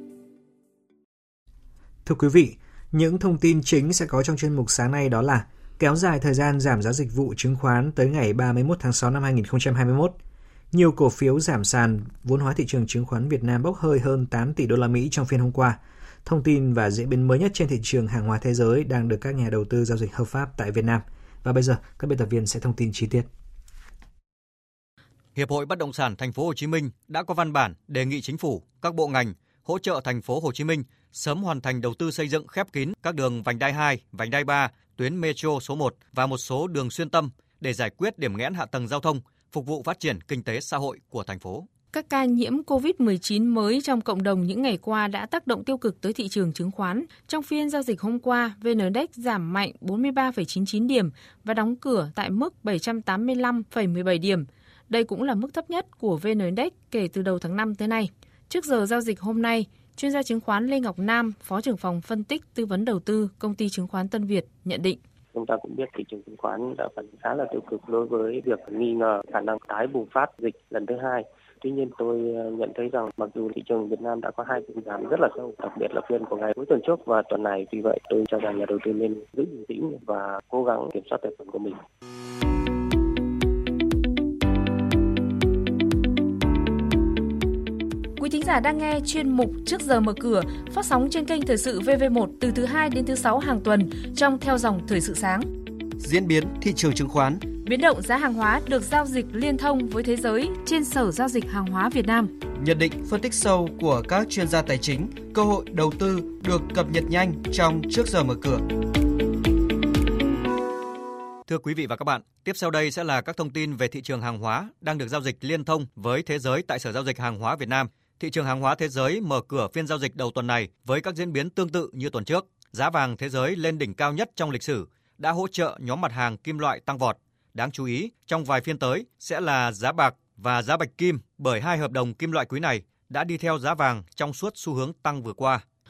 Thưa quý vị, những thông tin chính sẽ có trong chuyên mục sáng nay đó là kéo dài thời gian giảm giá dịch vụ chứng khoán tới ngày 31 tháng 6 năm 2021. Nhiều cổ phiếu giảm sàn, vốn hóa thị trường chứng khoán Việt Nam bốc hơi hơn 8 tỷ đô la Mỹ trong phiên hôm qua. Thông tin và diễn biến mới nhất trên thị trường hàng hóa thế giới đang được các nhà đầu tư giao dịch hợp pháp tại Việt Nam. Và bây giờ, các biên tập viên sẽ thông tin chi tiết. Hiệp hội Bất động sản Thành phố Hồ Chí Minh đã có văn bản đề nghị chính phủ, các bộ ngành hỗ trợ Thành phố Hồ Chí Minh sớm hoàn thành đầu tư xây dựng khép kín các đường vành đai 2, vành đai 3, tuyến metro số 1 và một số đường xuyên tâm để giải quyết điểm nghẽn hạ tầng giao thông, phục vụ phát triển kinh tế xã hội của thành phố. Các ca nhiễm COVID-19 mới trong cộng đồng những ngày qua đã tác động tiêu cực tới thị trường chứng khoán. Trong phiên giao dịch hôm qua, VN Index giảm mạnh 43,99 điểm và đóng cửa tại mức 785,17 điểm. Đây cũng là mức thấp nhất của VN Index kể từ đầu tháng 5 tới nay. Trước giờ giao dịch hôm nay, chuyên gia chứng khoán Lê Ngọc Nam, Phó trưởng phòng phân tích tư vấn đầu tư công ty chứng khoán Tân Việt nhận định chúng ta cũng biết thị trường chứng khoán đã phản khá là tiêu cực đối với việc nghi ngờ khả năng tái bùng phát dịch lần thứ hai. Tuy nhiên tôi ờ, nhận thấy rằng mặc dù thị trường Việt Nam đã có hai phiên giảm rất là sâu, đặc biệt là phiên của ngày cuối tuần trước và tuần này, vì vậy tôi cho rằng nhà đầu tư nên giữ bình tĩnh và cố gắng kiểm soát tài khoản của mình. Quý thính giả đang nghe chuyên mục Trước giờ mở cửa phát sóng trên kênh Thời sự VV1 từ thứ 2 đến thứ 6 hàng tuần trong theo dòng Thời sự sáng. Diễn biến thị trường chứng khoán, biến động giá hàng hóa được giao dịch liên thông với thế giới trên Sở giao dịch hàng hóa Việt Nam. Nhận định phân tích sâu của các chuyên gia tài chính, cơ hội đầu tư được cập nhật nhanh trong Trước giờ mở cửa. Thưa quý vị và các bạn, tiếp sau đây sẽ là các thông tin về thị trường hàng hóa đang được giao dịch liên thông với thế giới tại Sở giao dịch hàng hóa Việt Nam – thị trường hàng hóa thế giới mở cửa phiên giao dịch đầu tuần này với các diễn biến tương tự như tuần trước. Giá vàng thế giới lên đỉnh cao nhất trong lịch sử đã hỗ trợ nhóm mặt hàng kim loại tăng vọt. Đáng chú ý, trong vài phiên tới sẽ là giá bạc và giá bạch kim bởi hai hợp đồng kim loại quý này đã đi theo giá vàng trong suốt xu hướng tăng vừa qua.